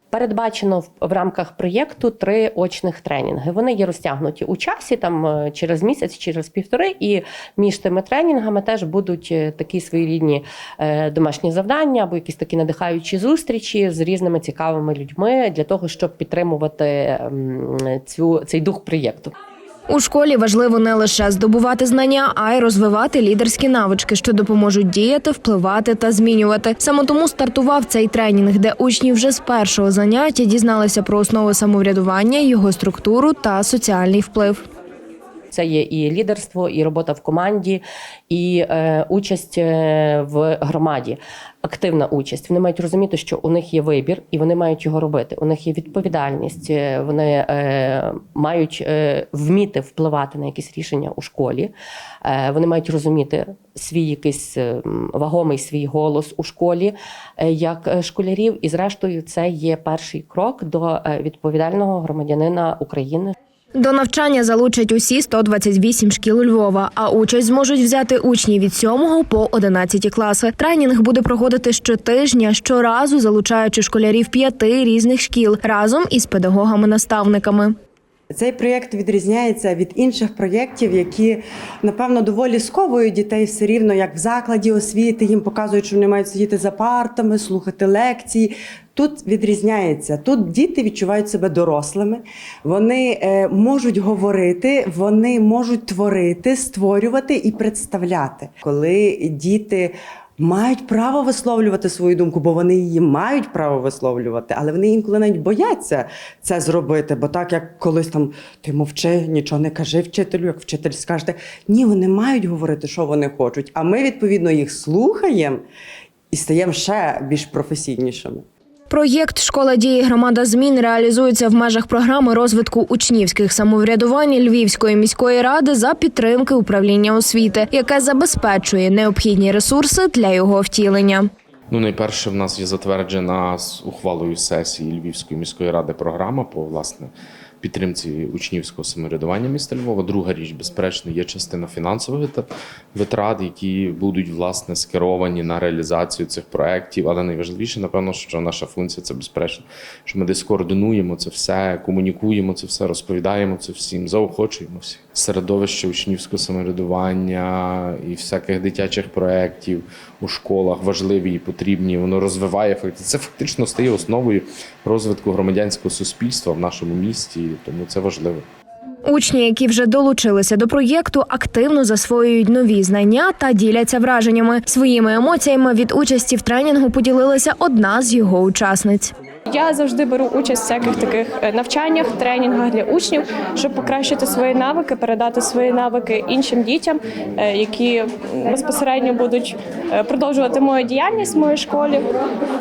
Передбачено в, рамках проєкту три очних тренінги. Вони є розтягнуті у часі, там е, через місяць, через півтори. І між тими тренінгами теж будуть е, такі своєрідні е, домашні завдання або якісь такі надихаючі зустрічі з різними цікавими людьми для того, щоб підтримувати ем, цю цей дух проєкту. У школі важливо не лише здобувати знання, а й розвивати лідерські навички, що допоможуть діяти, впливати та змінювати. Саме тому стартував цей тренінг, де учні вже з першого заняття дізналися про основи самоврядування, його структуру та соціальний вплив. Це є і лідерство, і робота в команді, і е, участь е, в громаді, активна участь. Вони мають розуміти, що у них є вибір, і вони мають його робити. У них є відповідальність. е, Вони е, мають е, вміти впливати на якісь рішення у школі. Е, вони мають розуміти свій якийсь е, вагомий свій голос у школі е, як школярів. І, зрештою, це є перший крок до відповідального громадянина України. До навчання залучать усі 128 шкіл Львова, а участь зможуть взяти учні від 7 по 11 класи. Тренінг буде проходити щотижня, щоразу залучаючи школярів п'яти різних шкіл разом із педагогами-наставниками. Цей проєкт відрізняється від інших проєктів, які напевно доволі сковують дітей все рівно, як в закладі освіти. Їм показують, що вони мають сидіти за партами, слухати лекції. Тут відрізняється. Тут діти відчувають себе дорослими, вони е, можуть говорити, вони можуть творити, створювати і представляти. Коли діти мають право висловлювати свою думку, бо вони її мають право висловлювати, але вони інколи навіть бояться це зробити. Бо так як колись там ти мовчи, нічого не кажи вчителю, як вчитель скаже, ні, вони мають говорити, що вони хочуть. А ми відповідно їх слухаємо і стаємо ще більш професійнішими. Проєкт Школа дії громада змін реалізується в межах програми розвитку учнівських самоврядувань Львівської міської ради за підтримки управління освіти, яке забезпечує необхідні ресурси для його втілення. Ну, найперше, в нас є затверджена з ухвалою сесії Львівської міської ради програма по власне підтримці учнівського самоврядування міста Львова. Друга річ, безперечно, є частина фінансових вит- витрат, які будуть власне скеровані на реалізацію цих проєктів. Але найважливіше, напевно, що наша функція це безперечно, що ми десь координуємо це все, комунікуємо це все, розповідаємо це всім, заохочуємо всіх. Середовище учнівського самоврядування і всяких дитячих проєктів у школах важливі і потрібні. Воно розвиває факти. Це фактично стає основою розвитку громадянського суспільства в нашому місті, тому це важливо. Учні, які вже долучилися до проєкту, активно засвоюють нові знання та діляться враженнями. Своїми емоціями від участі в тренінгу поділилася одна з його учасниць. Я завжди беру участь в всяких таких е, навчаннях, тренінгах для учнів, щоб покращити свої навики, передати свої навики іншим дітям, е, які безпосередньо будуть е, продовжувати мою діяльність в моїй школі.